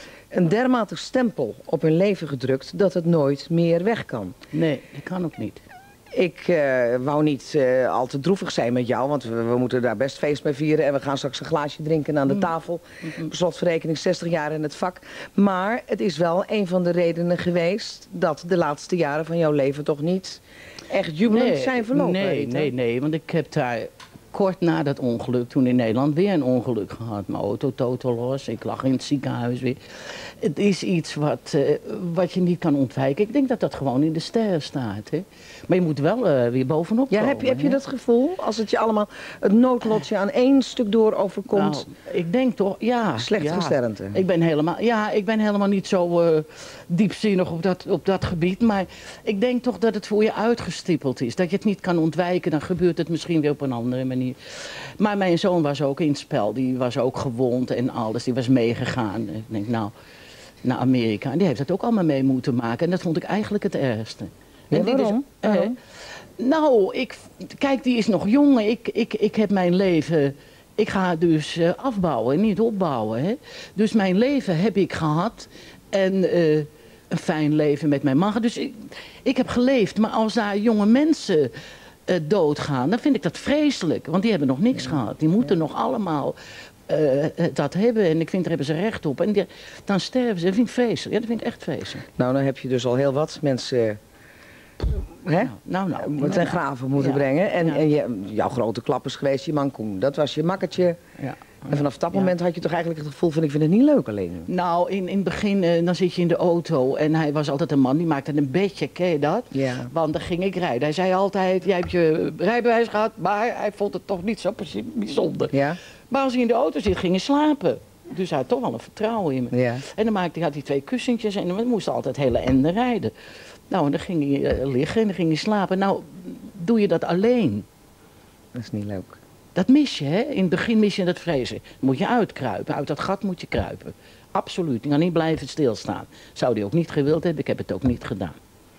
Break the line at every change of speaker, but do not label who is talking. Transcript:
een dermate stempel op hun leven gedrukt dat het nooit meer weg kan.
Nee, dat kan ook niet.
Ik eh, wou niet eh, al te droevig zijn met jou, want we, we moeten daar best feest mee vieren. En we gaan straks een glaasje drinken aan de tafel. Slotverrekening 60 jaar in het vak. Maar het is wel een van de redenen geweest dat de laatste jaren van jouw leven toch niet echt jubelend zijn verlopen.
Nee, nee, nee, want ik heb daar kort na dat ongeluk, toen in Nederland weer een ongeluk gehad. Mijn auto totaal los, ik lag in het ziekenhuis weer. Het is iets wat, eh, wat je niet kan ontwijken. Ik denk dat dat gewoon in de sterren staat. Hè? Maar je moet wel eh, weer bovenop
Ja,
komen.
heb je, heb je dat gevoel? Als het je allemaal het noodlotje aan één stuk door overkomt.
Nou, ik denk toch, ja.
Slecht
ja. Ik ben helemaal, ja, ik ben helemaal niet zo eh, diepzinnig op dat, op dat gebied. Maar ik denk toch dat het voor je uitgestippeld is. Dat je het niet kan ontwijken, dan gebeurt het misschien weer op een andere manier. Maar mijn zoon was ook in het spel. Die was ook gewond en alles. Die was meegegaan. Ik denk, nou, naar Amerika. En die heeft dat ook allemaal mee moeten maken. En dat vond ik eigenlijk het ergste.
Ja,
En
waarom?
eh,
Waarom?
nou, ik, kijk, die is nog jong. Ik, ik, ik heb mijn leven. Ik ga dus eh, afbouwen, niet opbouwen. Hè? Dus mijn leven heb ik gehad. En eh, een fijn leven met mijn man. Dus ik, ik heb geleefd. Maar als daar jonge mensen eh, doodgaan, dan vind ik dat vreselijk. Want die hebben nog niks gehad. Die moeten nog allemaal eh, dat hebben. En ik vind, daar hebben ze recht op. En die- dan sterven ze. Dat vind ik vreselijk. Ja, dat vind ik echt vreselijk.
Nou, dan heb je dus al heel wat mensen hè,
Nou, nou. nou,
ten graven moeten brengen. En, en je, jouw grote klap is geweest, je man Koen. Dat was je makkertje.
Ja.
En vanaf dat
Ja.
moment had je toch eigenlijk het gevoel van ik vind het niet leuk alleen.
Nou, in, in het begin, eh, dan zit je in de auto en hij was altijd een man, die maakte een bedje, ken je dat?
Ja.
Want dan ging ik rijden. Hij zei altijd, jij hebt je rijbewijs gehad, maar hij vond het toch niet zo bijzonder.
Ja?
Maar als hij in de auto zit, ging hij slapen. Dus hij had toch wel een vertrouwen in me.
Ja.
En dan maakte, had hij twee kussentjes en we moesten altijd hele ende rijden. Nou, en dan ging hij eh, liggen en dan ging hij slapen. Nou, doe je dat alleen?
Dat is niet leuk.
Dat mis je, hè? In het begin mis je dat vrezen. Moet je uitkruipen. Uit dat gat moet je kruipen. Absoluut. Je kan niet blijven stilstaan. Zou die ook niet gewild hebben. Ik heb het ook niet gedaan.